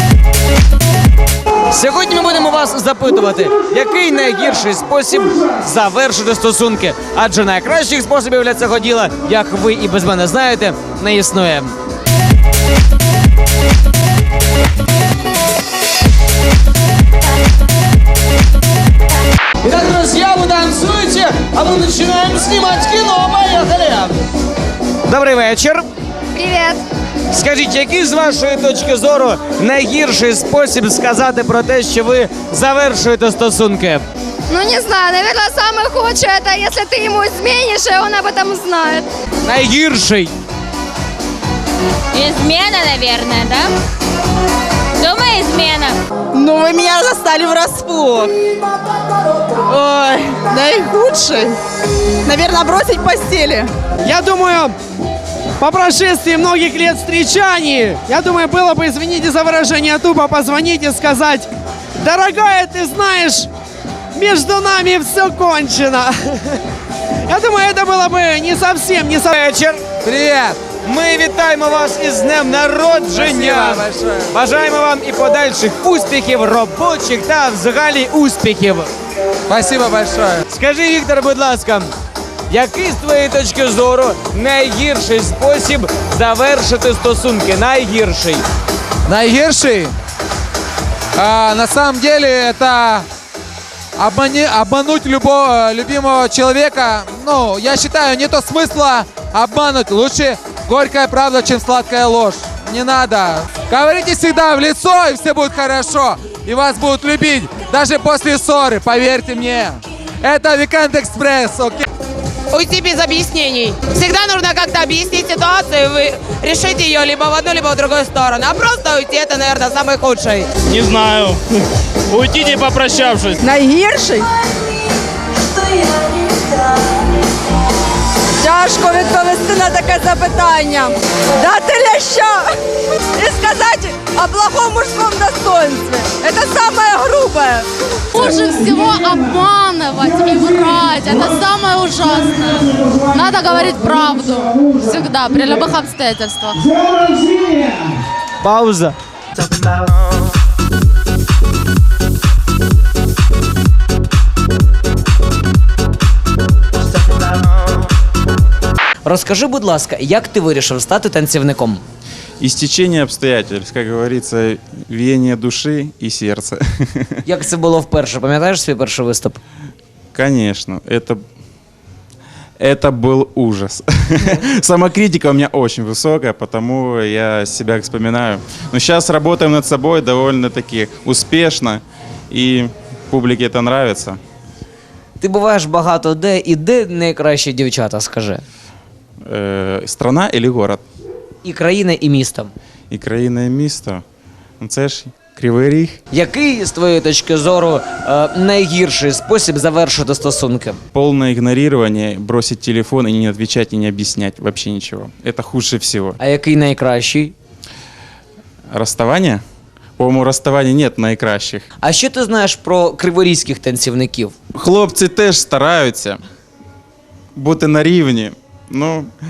Сьогодні ми будемо вас запитувати, який найгірший спосіб завершити стосунки. Адже найкращих способів для цього діла, як ви і без мене знаєте, не існує. Итак, друзья, вы танцуете, а мы начинаем снимать кино. Поехали! Добрый вечер. Привет. Скажіть, який з вашої точки зору найгірший спосіб сказати про те, що ви завершуєте стосунки? Ну не знаю, наверное, самое худшее это если ты ему изменишь, и он об этом знает. Найгірший. Измена, наверное, да? Думаю, измена. Ну, вы меня застали врасплох. Ой, наихудший. Наверное, бросить постели. Я думаю, по прошествии многих лет встречаний, я думаю, было бы, извините за выражение, тупо позвонить и сказать, дорогая, ты знаешь, между нами все кончено. Я думаю, это было бы не совсем, не совсем. Привіт! Мы вітаємо вас із Днем Народження. Бажаємо вам і подальших успіхів, робочих та взагалі успіхів. Спасибо большое. Скажи, Виктор, будь ласка, який з твоєї точки зору найгірший спосіб завершити стосунки? Найгірший. Найгірший? А, на самом деле это обмани, обмануть любого э, любимого человека. Ну, я считаю, нету смысла обмануть. Лучше горькая правда, чем сладкая ложь. Не надо. Говорите всегда в лицо, и все будет хорошо. И вас будут любить даже после ссоры, поверьте мне. Это Weekend Express, окей? уйти без объяснений. Всегда нужно как-то объяснить ситуацию, вы решите ее либо в одну, либо в другую сторону. А просто уйти, это, наверное, самый худший. Не знаю. Уйти не попрощавшись. Найгірший? Тяжко відповісти на таке запитання. Дати ляща і сказати о плохом мужском достоинстве. Это самое грубое. Хуже всего обманывать и врать. А Это самое ужасное. Надо говорить правду. Всегда, при любых обстоятельствах. Пауза. Розкажи, будь ласка, як ти вирішив стати танцівником? Истечение обстоятельств, как говорится, веяние души и сердца. Як це було вперше? Пам'ятаєш свій перший виступ? Конечно, это, это был ужас. Самокритика у меня очень высокая, потому я себя вспоминаю. Но сейчас работаем над собой довольно-таки успешно, и публике это нравится. Ти буваєш багато де і де найкращі девчата, скажи. Е, страна или город? І країна, і місто. І країна, і місто. Ну, це ж кривий ріг. Який, з твоєї точки зору, е, найгірший спосіб завершити стосунки? Повне игнорирование, бросить телефон і не відповідати, і не объяснять вообще нічого. Це хуже всього. А який найкращий? Розставання? По-моєму, розставання нет найкращих. А що ти знаєш про криворізьких танцівників? Хлопці теж стараються бути на рівні. Ну,